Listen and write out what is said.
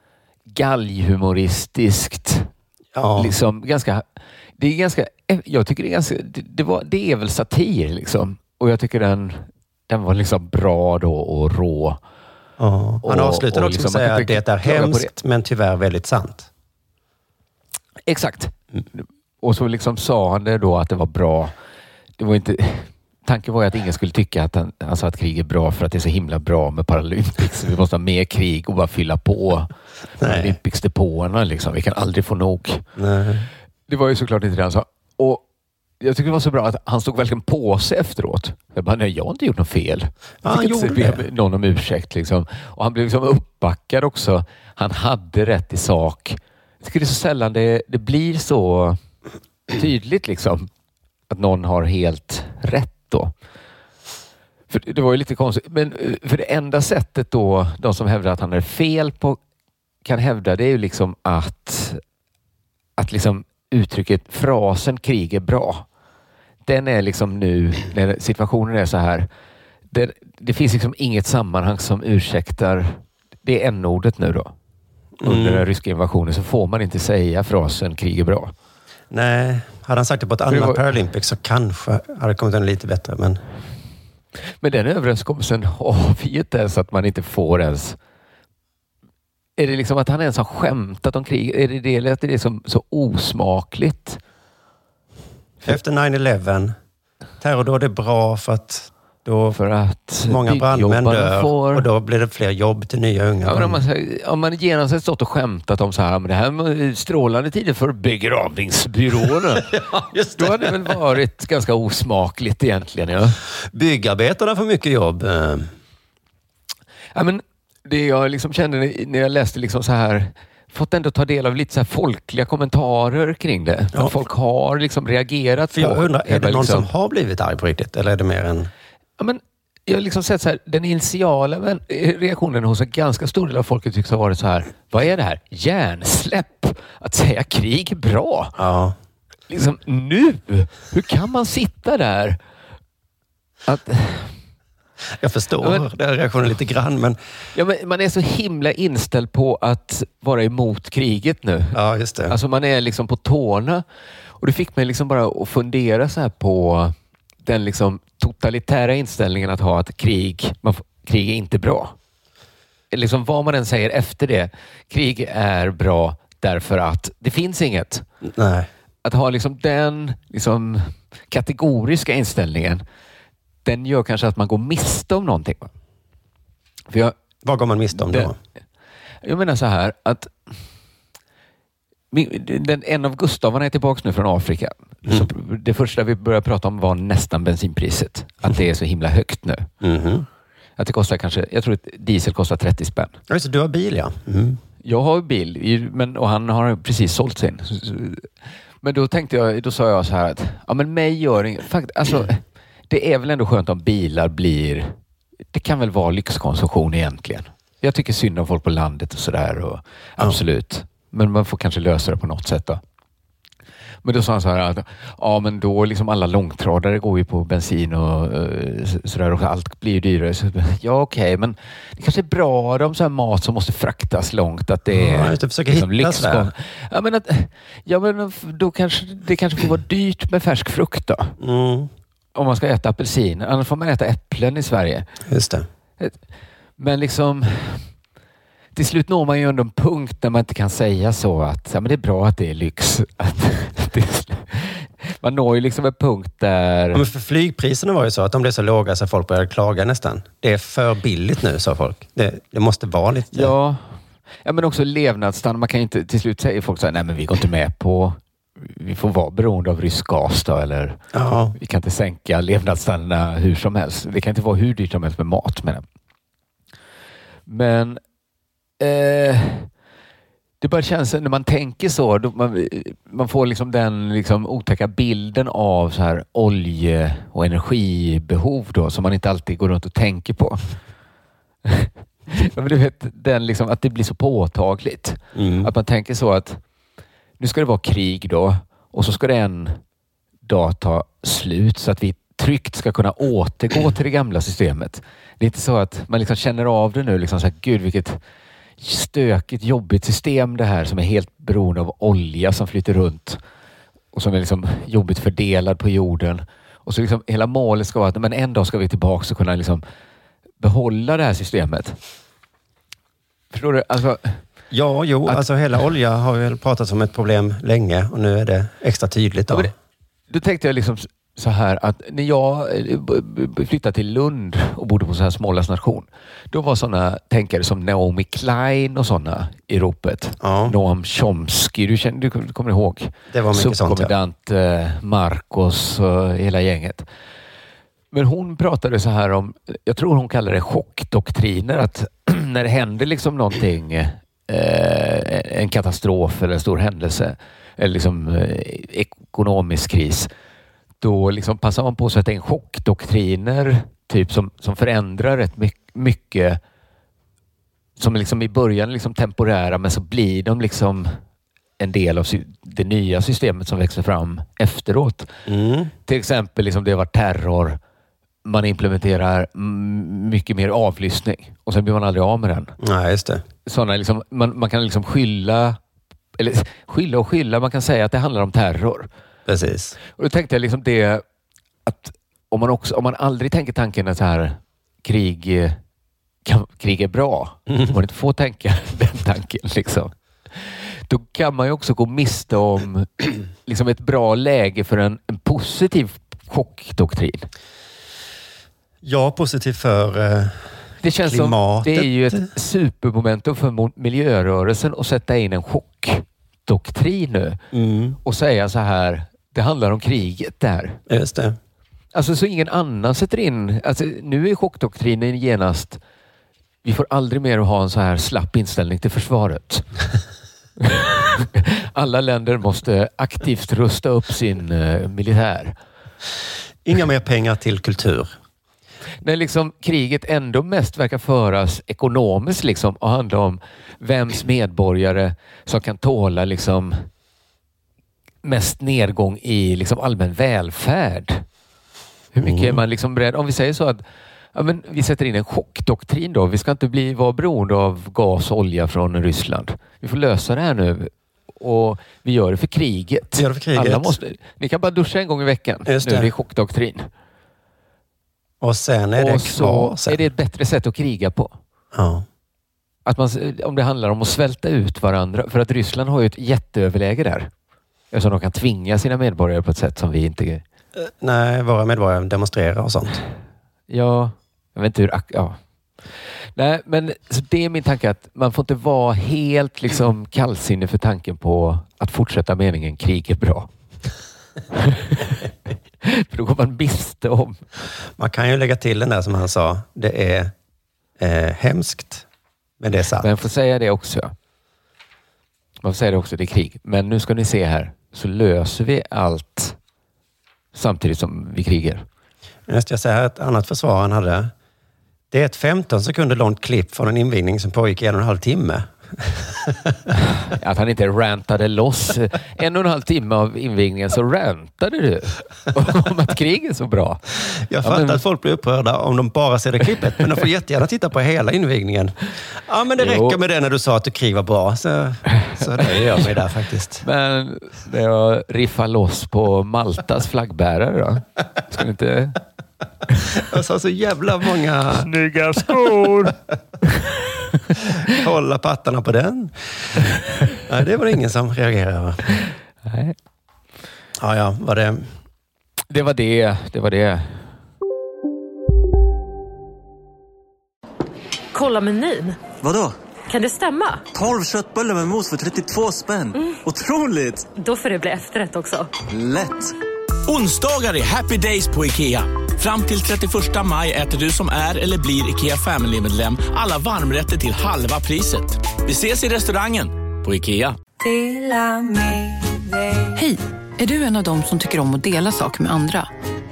galghumoristiskt, ja. liksom ganska, det är ganska, jag tycker det är ganska, det, det, var, det är väl satir liksom. Och jag tycker den, den var liksom bra då och rå. Ja. Han Och- och också liksom, med att säga att det är hemskt, men tyvärr väldigt sant. Exakt. Och så liksom sa han det då att det var bra. Det var inte... Tanken var ju att ingen skulle tycka att han, sa att krig är bra för att det är så himla bra med Paralympics. Vi måste ha mer krig och bara fylla på Paralympics-depåerna. Liksom. Vi kan aldrig få nog. Nej. Det var ju såklart inte det han sa. Och jag tycker det var så bra att han stod verkligen på sig efteråt. Jag bara, nej jag har inte gjort något fel. Ja, Jag han gjorde det. någon om ursäkt. Liksom. Och han blev liksom uppbackad också. Han hade rätt i sak. Jag tycker det är så sällan det, det blir så tydligt liksom. Att någon har helt rätt då. För det var ju lite konstigt. Men eh, för det enda sättet då de som hävdar att han är fel på kan hävda det är ju liksom att, att liksom uttrycket frasen krig är bra. Den är liksom nu, när situationen är så här. Det, det finns liksom inget sammanhang som ursäktar det är n-ordet nu då. Under Mm. den ryska invasionen så får man inte säga frasen krig är bra. Nej, hade han sagt det på ett annat var- Paralympics så kanske hade det kommit en lite bättre. Men Men den överenskommelsen har vi inte ens att man inte får ens... Är det liksom att han ens har skämtat om krig? Är det det eller att det är så, så osmakligt? efter 9-11, terrordåd är bra för att då För att många brandmän dör får... och då blir det fler jobb till nya unga. Ja, om, man, om man genast stått och skämtat om så här, men det här med strålande tider för begravningsbyråerna. Då hade det väl varit ganska osmakligt egentligen. Ja. Byggarbetarna får mycket jobb. eh. Ja, men det jag liksom kände när jag läste liksom så här, fått ändå ta del av lite så folkliga kommentarer kring det. Ja. Att folk har liksom reagerat För jag på undrar, är det någon liksom, som har blivit arg på riktigt? Eller är det mer en... Ja, men jag har liksom sett så här, den initiala reaktionen hos en ganska stor del av folket tycks ha varit så här, vad är det här? Hjärnsläpp! Att säga krig är bra. Ja. Liksom nu! Hur kan man sitta där? Att, Jag förstår Ja, men- den reaktionen lite grann, men ja, men man är så himla inställd på att vara emot kriget nu. ja, just det. Alltså man är liksom på tårna. Och det fick mig liksom bara att fundera så här på den liksom totalitära inställningen att ha att krig, man, krig är inte bra. liksom vad man än säger efter det, krig är bra därför att det finns inget. Nej. Att ha liksom den liksom, kategoriska inställningen, den gör kanske att man går miste om någonting. För jag, Vad går man miste om då? Den- jag menar så här att den, en av Gustavarna är tillbaka nu från Afrika. Mm. Det första vi började prata om var nästan bensinpriset. Att det är så himla högt nu. Mhm. Att det kostar kanske, jag tror att diesel kostar 30 spänn. Ja, det, du har bil ja. Mm. Jag har bil men, och han har precis sålt sin. Men då tänkte jag, då sa jag så här att ja, men mig gör inget. Alltså, det är väl ändå skönt om bilar blir... Det kan väl vara lyxkonsumtion egentligen. Jag tycker synd om folk på landet och sådär. och- Absolut. Men man får kanske lösa det på något sätt. då. Men då sa han så här att ja, men då liksom alla långtradare går ju på bensin och eh, så- sådär och allt blir ju dyrare. Så, ja, okej, men det kanske är bra om så här mat som måste fraktas långt att det är Ja, just det, försöker hitta lyxkom-. Ja, men att, ja, men då kanske det kanske får vara dyrt med färsk frukt då. Mm. Om man ska äta apelsin. Annars får man äta äpplen i Sverige. Just det. Men liksom till slut når man ju ändå en punkt där man inte kan säga så att ja, men det är bra att det är lyx. Man når ju liksom en punkt där... Ja, men för flygpriserna var ju så att de blev så låga så folk började klaga nästan. Det är för billigt nu, sa folk. Det, det måste vara lite... Ja, ja men också levnadsstandard. Man kan ju inte, till slut säger folk så här, nej men vi går inte med på, vi får vara beroende av rysk gas då, eller Ja. vi kan inte sänka levnadsstandarden hur som helst. Det kan inte vara hur dyrt som helst med mat. Men, men eh, det bara känns, när man tänker så, man, man får liksom den liksom otäcka bilden av så här olje och energibehov då, som man inte alltid går runt och tänker på. Du vet, den liksom, att det blir så påtagligt. Mm. Att man tänker så att nu ska det vara krig då och så ska det en dag ta slut så att vi tryggt ska kunna återgå till det gamla systemet. Det är inte så att man liksom känner av det nu. Liksom så här, Gud vilket stökigt, jobbigt system det här som är helt beroende av olja som flyter runt och som är liksom jobbigt fördelad på jorden. Och så liksom hela målet ska vara att men en dag ska vi tillbaka och kunna liksom behålla det här systemet. Förstår du? Alltså, Ja, jo, Att- alltså hela olja har väl pratat om ett problem länge och nu är det extra tydligt. Då. Då tänkte jag liksom så här att när jag eh, flyttade till Lund och bodde på så här Smålands nation. Då var sådana tänkare som Naomi Klein och sådana i ropet. Ja. Noam Chomsky, du, känner, du kommer ihåg? Det var mycket sånt, ja. Subkommendant eh, Marcos och hela gänget. Men hon pratade så här om, jag tror hon kallar det chockdoktriner, att när det händer liksom någonting, eh, en katastrof eller en stor händelse, eller liksom eh, ekonomisk kris, då liksom passar man på att sätta in chockdoktriner typ som, som förändrar rätt my- mycket som liksom i början liksom temporära men så blir de liksom en del av det nya systemet som växer fram efteråt. Mm. Till exempel liksom det har varit terror. Man implementerar mycket mer avlyssning och sen blir man aldrig av med den. Nej, just det. Såna liksom, man, man kan liksom skylla, eller skylla och skylla, man kan säga att det handlar om terror. Precis. Och då tänkte jag liksom det att om man, också, om man aldrig tänker tanken att så här, krig, eh, kan, krig är bra, om man inte får tänka den tanken, liksom, då kan man ju också gå miste om liksom ett bra läge för en, en positiv chockdoktrin. Ja, positivt för eh, Det känns klimatet. som det är ju ett supermomentum för miljörörelsen att sätta in en chockdoktrin nu Mm. och säga så här, det handlar om kriget där. Just det. Alltså så ingen annan sätter in... Alltså, nu är chockdoktrinen genast... Vi får aldrig mer ha en så här slapp inställning till försvaret. Alla länder måste aktivt rusta upp sin eh, militär. Inga mer pengar till kultur. När liksom kriget ändå mest verkar föras ekonomiskt liksom, och handla om vems medborgare som kan tåla liksom, mest nedgång i liksom, allmän välfärd. Hur mycket är man liksom beredd? Om vi säger så att ja, men vi sätter in en chockdoktrin då. Vi ska inte bli, vara beroende av gas och olja från Ryssland. Vi får lösa det här nu. Och vi gör det för kriget. Vi gör det för kriget. Alla måste, ni kan bara duscha en gång i veckan. Just nu det. är det chockdoktrin. Och sen är det och kvar. så Sen. är det ett bättre sätt att kriga på. Ja. Att man, om det handlar om att svälta ut varandra. För att Ryssland har ju ett jätteöverläge där. Eftersom de kan tvinga sina medborgare på ett sätt som vi inte... Nej, våra medborgare demonstrerar och sånt. Ja, jag vet inte hur... Ja. Nej, men det är min tanke att man får inte vara helt liksom kallsinnig för tanken på att fortsätta meningen krig är bra. för då går man miste om... Man kan ju lägga till den där som han sa. Det är eh, hemskt, men det är sant. Men jag får säga det också. Man får säga det också, det är krig. Men nu ska ni se här, så löser vi allt samtidigt som vi krigar. Nu ska jag säga ett annat försvar han hade. Det är ett 15 sekunder långt klipp från en invigning som pågick i en och en halv timme. Att han inte rantade loss. En och en halv timme av invigningen så rantade du om att krig är så bra. Jag Ja, fattar men- att folk blir upprörda om de bara ser det klippet, men de får jättegärna titta på hela invigningen. Ja, men det Jo. räcker med det när du sa att du krig var bra. Så, så det gör mig där faktiskt. Men det jag riffar loss på Maltas flaggbärare då? Ska ni inte... Jag sa så jävla många... Snygga skor! Hålla pattarna på den. Nej, det var det ingen som reagerade över. Nej. Ja, ja, var det... Det var det. Det var det. Kolla menyn. Vadå? Kan det stämma? 12 köttbullar med mos för 32 spänn. Otroligt! Då får det bli efterrätt också. Lätt! Onsdagar är happy days på IKEA. Fram till 31 maj äter du som är eller blir IKEA Family-medlem alla varmrätter till halva priset. Vi ses i restaurangen på IKEA. Hej! Är du en av dem som tycker om att dela saker med andra?